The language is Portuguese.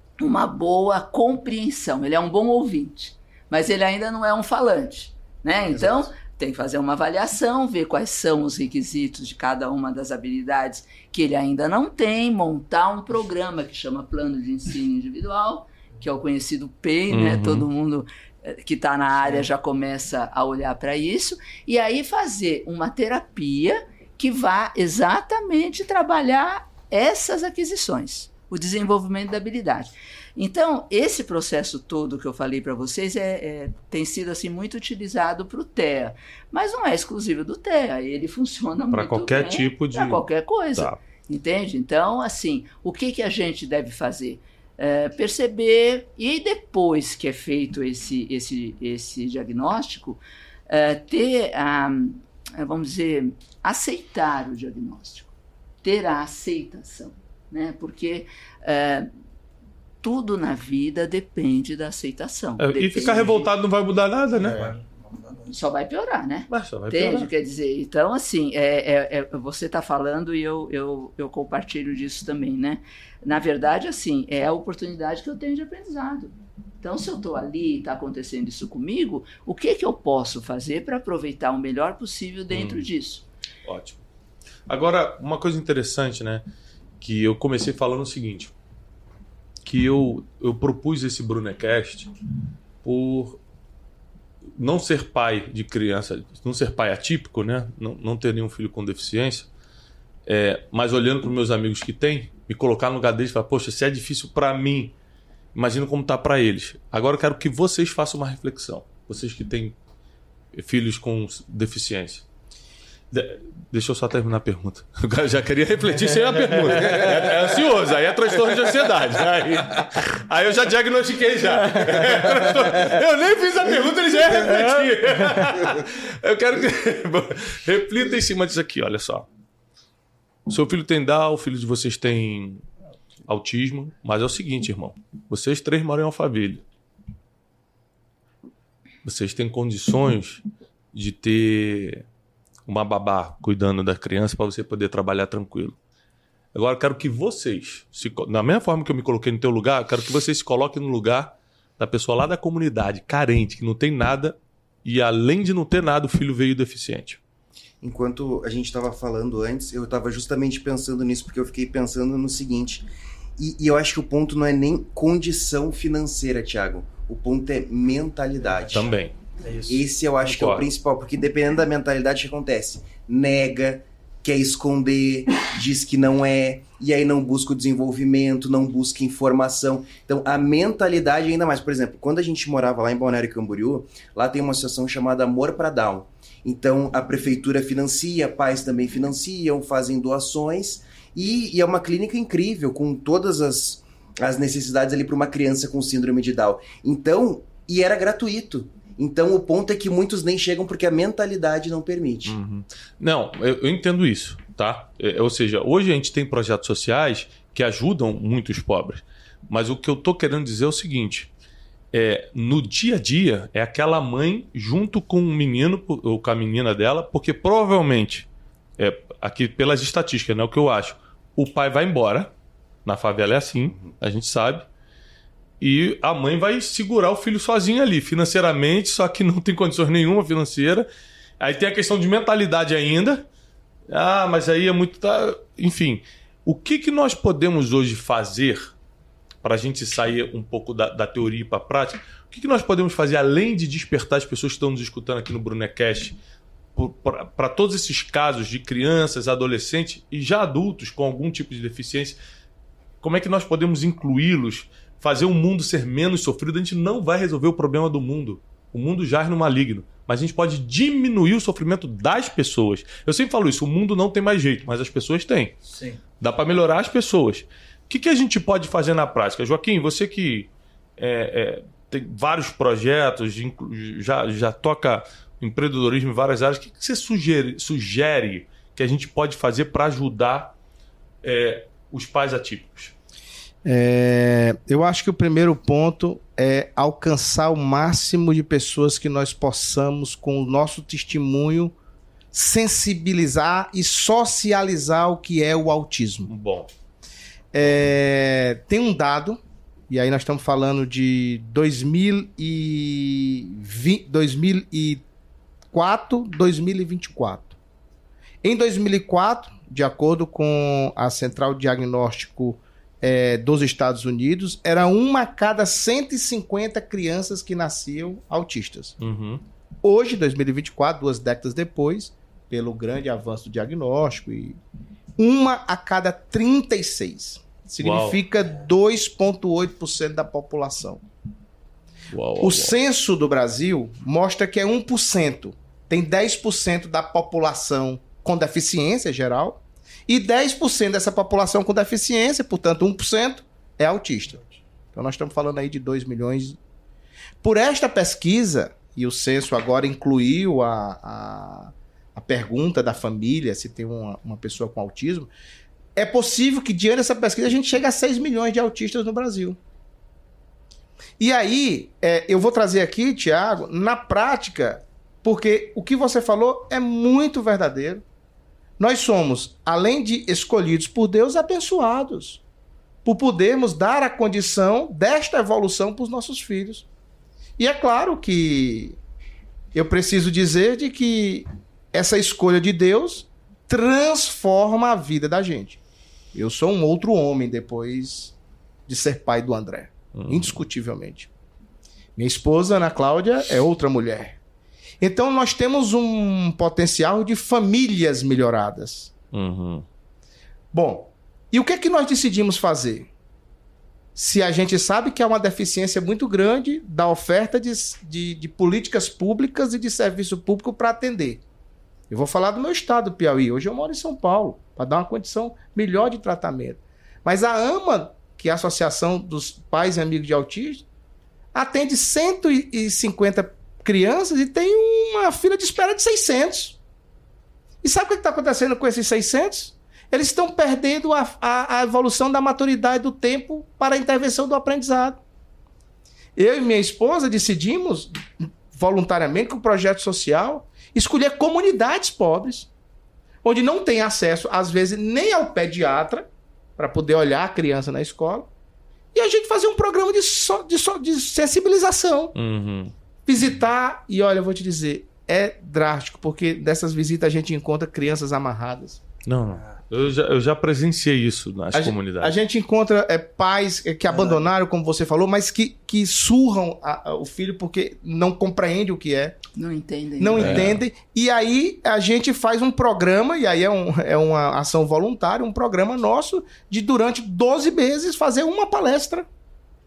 uma boa compreensão, ele é um bom ouvinte, mas ele ainda não é um falante, né? Então, tem que fazer uma avaliação, ver quais são os requisitos de cada uma das habilidades que ele ainda não tem, montar um programa que chama Plano de Ensino Individual, que é o conhecido PEI, né? Uhum. Todo mundo eh, que está na área já começa a olhar para isso, e aí fazer uma terapia que vá exatamente trabalhar essas aquisições, o desenvolvimento da habilidade. Então, esse processo todo que eu falei para vocês é, é- tem sido assim muito utilizado para o TEA, mas não é exclusivo do TEA, ele funciona Para muito qualquer bem tipo de. para qualquer coisa. Tá. Entende? Então, assim, o que, que a gente deve fazer? É, perceber, e depois que é feito esse, esse, esse diagnóstico, é, ter a, é, vamos dizer, aceitar o diagnóstico, ter a aceitação, né? Porque é, tudo na vida depende da aceitação. É, e Depende- ficar revoltado não vai mudar nada, É. né? Só vai piorar, né? Mas só vai Entende? piorar. Quer dizer, então, assim, é, é- é- você está falando e eu, eu, eu compartilho disso também, né? Na verdade, assim, é a oportunidade que eu tenho de aprendizado. Então, se eu estou ali e está acontecendo isso comigo, o que, que eu posso fazer para aproveitar o melhor possível dentro Hum. disso? Ótimo. Agora, uma coisa interessante, né? Que eu comecei falando o seguinte: que eu, eu propus esse Brunecast por não ser pai de criança, não ser pai atípico, né? Não, não ter nenhum filho com deficiência, é, mas olhando para os meus amigos que têm, me colocar no lugar deles e falar: poxa, se é difícil para mim, imagina como tá para eles. Agora eu quero que vocês façam uma reflexão, vocês que têm filhos com deficiência. De- Deixa eu só terminar a pergunta. Eu já queria refletir sem a pergunta. É, é ansioso, aí é transtorno de ansiedade. Aí, aí eu já diagnostiquei já. É Eu nem fiz a pergunta, ele já ia refletir. Eu quero que. Reflita em cima disso aqui, olha só. Seu filho tem Down, o filho de vocês tem autismo, mas é o seguinte, irmão. Vocês três moram em Alphaville. Vocês têm condições de ter uma babá cuidando da criança para você poder trabalhar tranquilo. Agora eu quero que vocês, se da mesma forma que eu me coloquei no teu lugar, eu quero que vocês se coloquem no lugar da pessoa lá da comunidade, carente, que não tem nada e além de não ter nada, o filho veio deficiente. Enquanto a gente estava falando antes, eu estava justamente pensando nisso, porque eu fiquei pensando no seguinte. E, e eu acho que o ponto não é nem condição financeira, Thiago. O ponto é mentalidade. Também. É isso. Esse eu acho que é o Concordo. principal, porque dependendo da mentalidade, o que acontece? Nega, quer esconder, diz que não é, e aí não busca o desenvolvimento, não busca informação. Então, a mentalidade ainda mais. Por exemplo, quando a gente morava lá em Balneário Camboriú, lá tem uma associação chamada Amor para Down. Então, a prefeitura financia, pais também financiam, fazem doações, e, e é uma clínica incrível, com todas as, as necessidades ali para uma criança com síndrome de Down. Então, e era gratuito. Então o ponto é que muitos nem chegam porque a mentalidade não permite. Uhum. Não, eu, eu entendo isso, tá? É, ou seja, hoje a gente tem projetos sociais que ajudam muitos pobres. Mas o que eu tô querendo dizer é o seguinte: é, no dia a dia, é aquela mãe junto com o menino ou com a menina dela, porque provavelmente, é, aqui pelas estatísticas, né, o que eu acho, o pai vai embora, na favela é assim, a gente sabe, e a mãe vai segurar o filho sozinha ali, financeiramente, só que não tem condições nenhuma financeira. Aí tem a questão de mentalidade ainda. Ah, mas aí é muito. Tá... Enfim, o que, que nós podemos hoje fazer para a gente sair um pouco da, da teoria para a prática? O que, que nós podemos fazer além de despertar as pessoas que estão nos escutando aqui no Brunecast para todos esses casos de crianças, adolescentes e já adultos com algum tipo de deficiência? Como é que nós podemos incluí-los, fazer o mundo ser menos sofrido? A gente não vai resolver o problema do mundo. O mundo jaz no maligno. Mas a gente pode diminuir o sofrimento das pessoas. Eu sempre falo isso: o mundo não tem mais jeito, mas as pessoas têm. Sim. Dá para melhorar as pessoas. O que, que a gente pode fazer na prática? Joaquim, você que é, é, tem vários projetos, já, já toca empreendedorismo em várias áreas. O que, que você sugere, sugere que a gente pode fazer para ajudar é, os pais atípicos? É, eu acho que o primeiro ponto é alcançar o máximo de pessoas que nós possamos, com o nosso testemunho, sensibilizar e socializar o que é o autismo. Bom. É, tem um dado, e aí nós estamos falando de 2020, 2004, 2024. Em 2004, de acordo com a Central Diagnóstico é, dos Estados Unidos, era uma a cada 150 crianças que nasciam autistas. Uhum. Hoje, 2024, duas décadas depois, pelo grande avanço do diagnóstico, e uma a cada 36. Significa 2,8% da população. Uau, uau, o uau. censo do Brasil mostra que é 1%. Tem 10% da população com deficiência geral e 10% dessa população com deficiência, portanto 1%, é autista. Então nós estamos falando aí de 2 milhões. Por esta pesquisa, e o censo agora incluiu a, a, a pergunta da família se tem uma, uma pessoa com autismo, é possível que diante dessa pesquisa a gente chegue a 6 milhões de autistas no Brasil. E aí, é, eu vou trazer aqui, Tiago, na prática, porque o que você falou é muito verdadeiro. Nós somos, além de escolhidos por Deus, abençoados por podermos dar a condição desta evolução para os nossos filhos. E é claro que eu preciso dizer de que essa escolha de Deus transforma a vida da gente. Eu sou um outro homem depois de ser pai do André, indiscutivelmente. Minha esposa, Ana Cláudia, é outra mulher. Então nós temos um potencial de famílias melhoradas. Uhum. Bom, e o que é que nós decidimos fazer? Se a gente sabe que há uma deficiência muito grande da oferta de, de, de políticas públicas e de serviço público para atender. Eu vou falar do meu estado, Piauí. Hoje eu moro em São Paulo, para dar uma condição melhor de tratamento. Mas a AMA, que é a Associação dos Pais e Amigos de Autismo, atende 150 crianças e tem uma fila de espera de 600. E sabe o que está acontecendo com esses 600? Eles estão perdendo a, a, a, evolução da maturidade do tempo para a intervenção do aprendizado. Eu e minha esposa decidimos, voluntariamente, com o projeto social, escolher comunidades pobres, onde não tem acesso, às vezes, nem ao pediatra, para poder olhar a criança na escola, e a gente fazer um programa de, so, de, so, de sensibilização. Uhum. Visitar, e olha, eu vou te dizer, é drástico, porque dessas visitas a gente encontra crianças amarradas. Não, não. Eu já, eu já presenciei isso nas a comunidades. Gente, a gente encontra é, pais que abandonaram, como você falou, mas que, que surram a, a, o filho porque não compreende o que é. Não entendem. Não é. entendem. E aí a gente faz um programa, e aí é, um, é uma ação voluntária, um programa nosso, de durante 12 meses fazer uma palestra